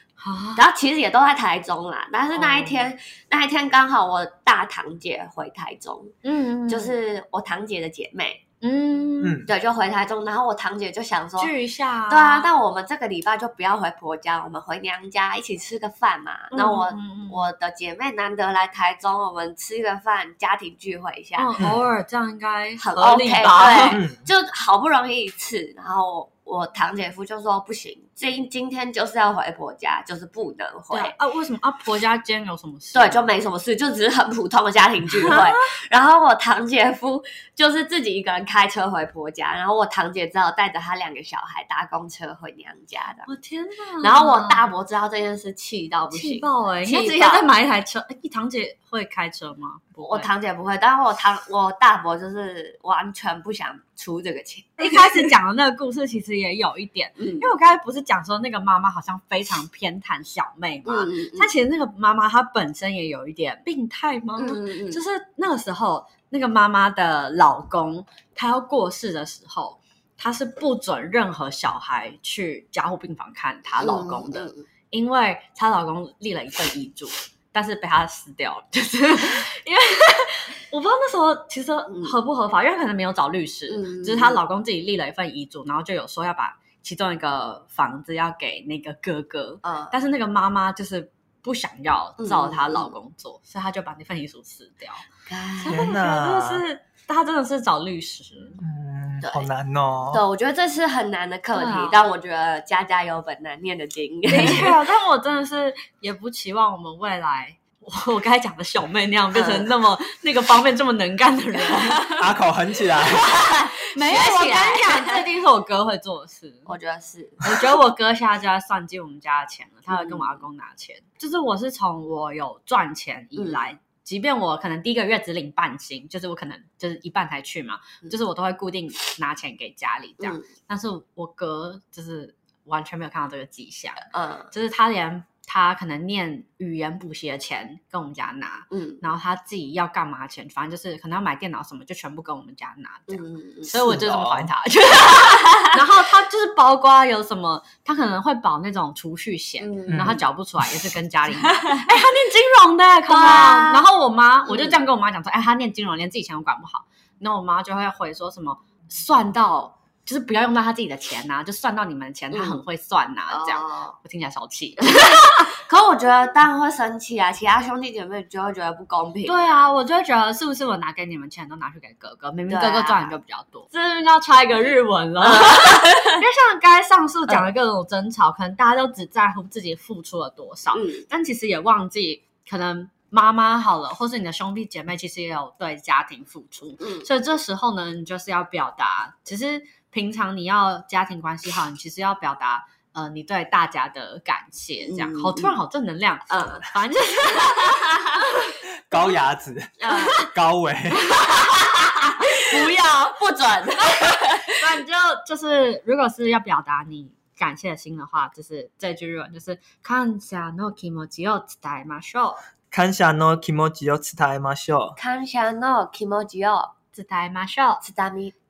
啊，然后其实也都在台中啦，但是那一哦天、那一天刚好我大堂姐回台中，嗯就是我堂姐的姐妹，嗯嗯，对，就回台中。然后我堂姐就想说，聚一下，嗯对啊，但我们这个礼拜就不要回婆家，我们回娘家一起吃个饭嘛。嗯那我、嗯嗯我的姐妹难得来台中，我们吃个饭，家庭聚会一下，嗯偶尔这样应该很合理 OK，吧？啊对嗯，就好不容易一次。然后我堂姐夫就说不行，今今天就是要回婆家，就是不能回。啊啊，为什么啊？婆家间有什么事？啊对，就没什么事，就只是很普通的家庭聚会。然后我堂姐夫就是自己一个人开车回婆家，然后我堂姐只好带着他两个小孩搭公车回娘家的。我天哪！然后我大伯知道这件事，气到不嗯气行。爆哎、欸！气你直接爆再买一台车。哎，你堂姐会开车吗？不会我堂姐不会，但是我堂我大伯就是完全不想出这个钱。一开始讲的那个故事其实也有一点，嗯因为我刚才不是讲说那个妈妈好像非常偏袒小妹嘛，嗯但其实那个妈妈她本身也有一点病态吗？嗯就是是那个时候，那个妈妈的老公他要过世的时候，他是不准任何小孩去加护病房看她嗯老公的，，因为她老公立了一份遗嘱，但是被她撕掉了， 就是因为我不知道那时候其实合不合法，因为可能没有找律师，嗯就是她老公自己立了一份遗嘱，然后就有说要把其中一个房子要给那个哥哥，呃，嗯但是那个妈妈就是。不想要照她老公做，所以她就把那份遗嘱撕掉。干天哪真的是，她真的是找律师。嗯对好难哦、对，我觉得这是很难的课题对啊，但我觉得家家有本难念的经。 的确啊，但我真的是也不期望我们未来。我我刚才讲的小妹那样变成那 么那个方面这么能干的人，阿口狠起 来， 没有。我跟你讲，这一定是我哥会做的事。我我觉得是， 我觉得我哥现在就在算计我们家的钱了，他会跟我阿公拿钱。就是我是从我有赚钱以来，即便我可能第一个月只领半薪，就是我可能就是一半才去嘛，嗯就是我都会固定拿钱给家里这样。嗯但是我哥就是完全没有看到这个迹象。嗯就是他连他可能念语言补习的钱跟我们家拿，嗯然后他自己要干嘛的钱，反正就是可能要买电脑什么，就全部跟我们家拿这样。嗯，所以我就这么是哦 讨厌他，然后他就是包括有什么，他可能会保那种储蓄险，嗯然后他缴不出来也是跟家里 拿。哎、他念金融的，可能。啊嗯然后我妈，我就这样跟我妈讲说，哎、他念金融，连自己钱都管不好。那我妈就会回说什么，算到就是不要用到他自己的钱啊呐、就算到你们的钱，嗯他很会算呐、这样。样。我听起来小气。可我觉得当然会生气啊，其他兄弟姐妹就会觉得不公平。对啊，我就会觉得是不是我拿给你们钱都拿去给哥哥，明明哥对哥啊赚的就比较多，这要插一个日文 了。嗯因为像刚才上述讲的各种争吵，可能大家都只在乎自己付出了多少，嗯，但其实也忘记可能妈妈好了，或是你的兄弟姐妹其实也有对家庭付出，嗯所以这时候呢，你就是要表达，其实平常你要家庭关系好，你其实要表达。呃，你对大家的感谢，这样、嗯好，突然好正能量，嗯反正就是高牙子，嗯，高尾， 不要不 准。那你就就是，如果是要表达你感谢的心的话，就是这句日文就是“感謝の気持ちを伝えましょう看下の気持ちを伝えましょう。感謝の気持ちを”，伝えましょう，伝み